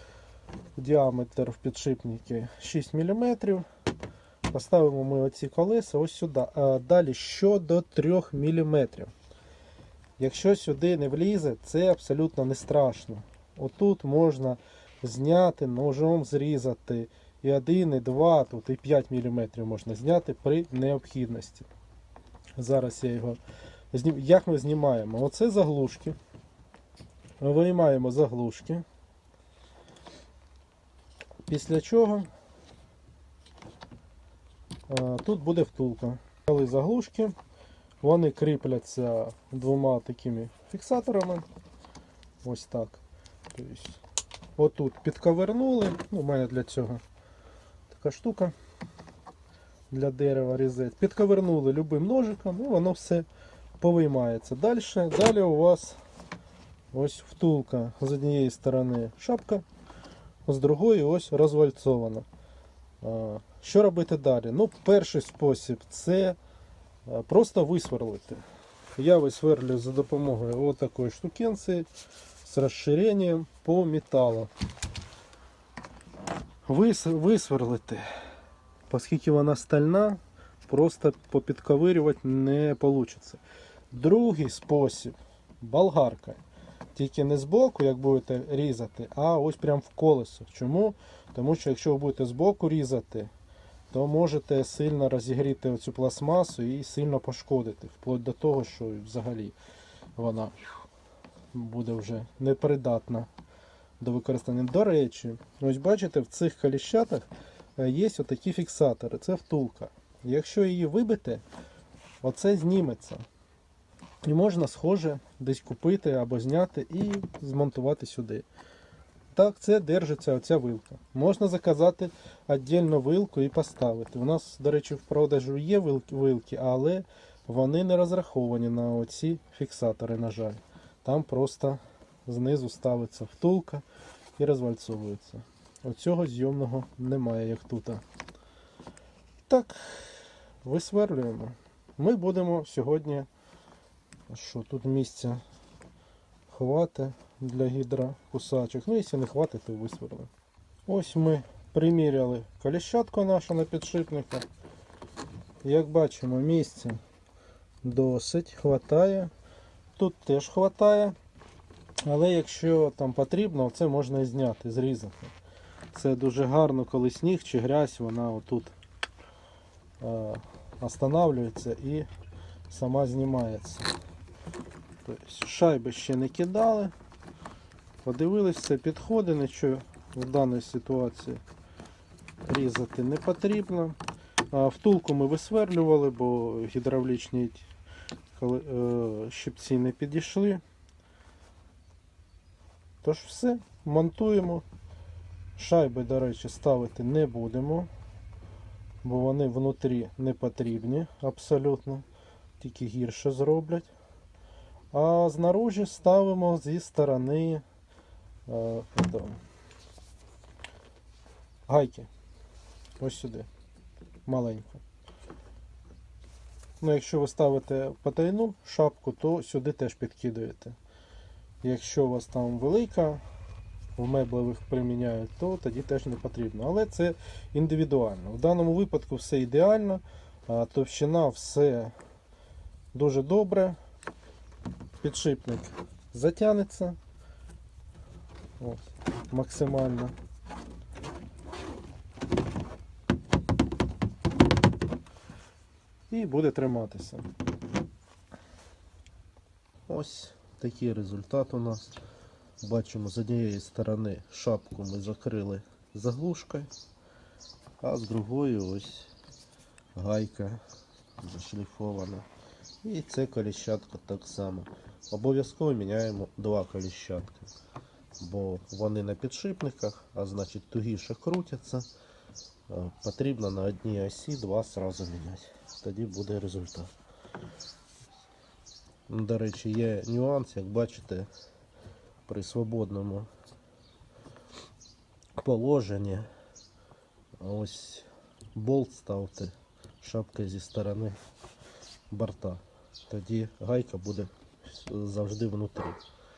Діаметр в підшипники 6 мм. Поставимо ми оці колеса ось сюди. А далі щодо 3 мм. Якщо сюди не влізе, це абсолютно не страшно. Отут можна зняти, ножом зрізати. І 1, і 2, тут і 5 мм можна зняти при необхідності. Зараз я його. Як ми знімаємо? Оце заглушки. Виймаємо заглушки. Після чого е, тут буде втулка. Коли заглушки, вони кріпляться двома такими фіксаторами. Ось так. Тобто, отут підковернули. Ну, у мене для цього така штука для дерева різет. Підковернули любим ножиком і воно все повиймається. Далі, далі у вас ось втулка з однієї сторони шапка, з другої ось розвальцована. Що робити далі? Ну, перший спосіб це просто висверлити. Я висверлю за допомогою ось такої штукенці з розширенням по металу. Вис, висверлити, оскільки вона стальна, просто попідковирювати не вийде. Другий спосіб болгарка. Тільки не збоку, як будете різати, а ось прямо в колесо. Чому? Тому що якщо ви будете збоку різати, то можете сильно розігріти цю пластмасу і сильно пошкодити, вплоть до того, що взагалі вона буде вже непридатна до використання. До речі, ось бачите, в цих коліщатах е, є отакі фіксатори. Це втулка. Якщо її вибити, оце зніметься. І можна схоже десь купити або зняти і змонтувати сюди. так це держиться оця вилка. Можна заказати віддільно вилку і поставити. У нас, до речі, в продажу є вилки, але вони не розраховані на оці фіксатори, на жаль. Там просто знизу ставиться втулка і розвальцовується. Оцього зйомного немає, як тут. Так, висверлюємо. Ми будемо сьогодні. Що тут місця хватить для гідрокусачок. Ну, якщо не хватить, то висверлимо. Ось ми приміряли коліщатку нашу на підшипника. Як бачимо, місця досить хватає. Тут теж хватає. Але якщо там потрібно, це можна і зняти, зрізати. Це дуже гарно, коли сніг чи грязь, вона отут е, останавливається і сама знімається. Шайби ще не кидали. Подивились, все підходить, нічого в даній ситуації різати не потрібно. Втулку ми висверлювали, бо гідравлічні е, щипці не підійшли. Тож все, монтуємо. Шайби, до речі, ставити не будемо, бо вони внутрі не потрібні абсолютно, тільки гірше зроблять. А знаружі ставимо зі сторони е, гайки. Ось сюди. Маленько. Ну, якщо ви ставите потайну шапку, то сюди теж підкидуєте. Якщо у вас там велика, в меблевих приміняють, то тоді теж не потрібно. Але це індивідуально. В даному випадку все ідеально, товщина все дуже добре. Підшипник затягнеться Ось, максимально. І буде триматися. Ось такий результат у нас. Бачимо, з однієї сторони шапку ми закрили заглушкою, а з другої ось гайка зашліфована. І це коліщатка так само. Обов'язково міняємо два коліщатки, бо вони на підшипниках, а значить тугіше крутяться. Е, Потрібно на одній осі два сразу міняти. Тоді буде результат. До речі, є нюанс, як бачите, при свободному положенні ось болт ставте шапка зі сторони борта. Тоді гайка буде завжди внутрі.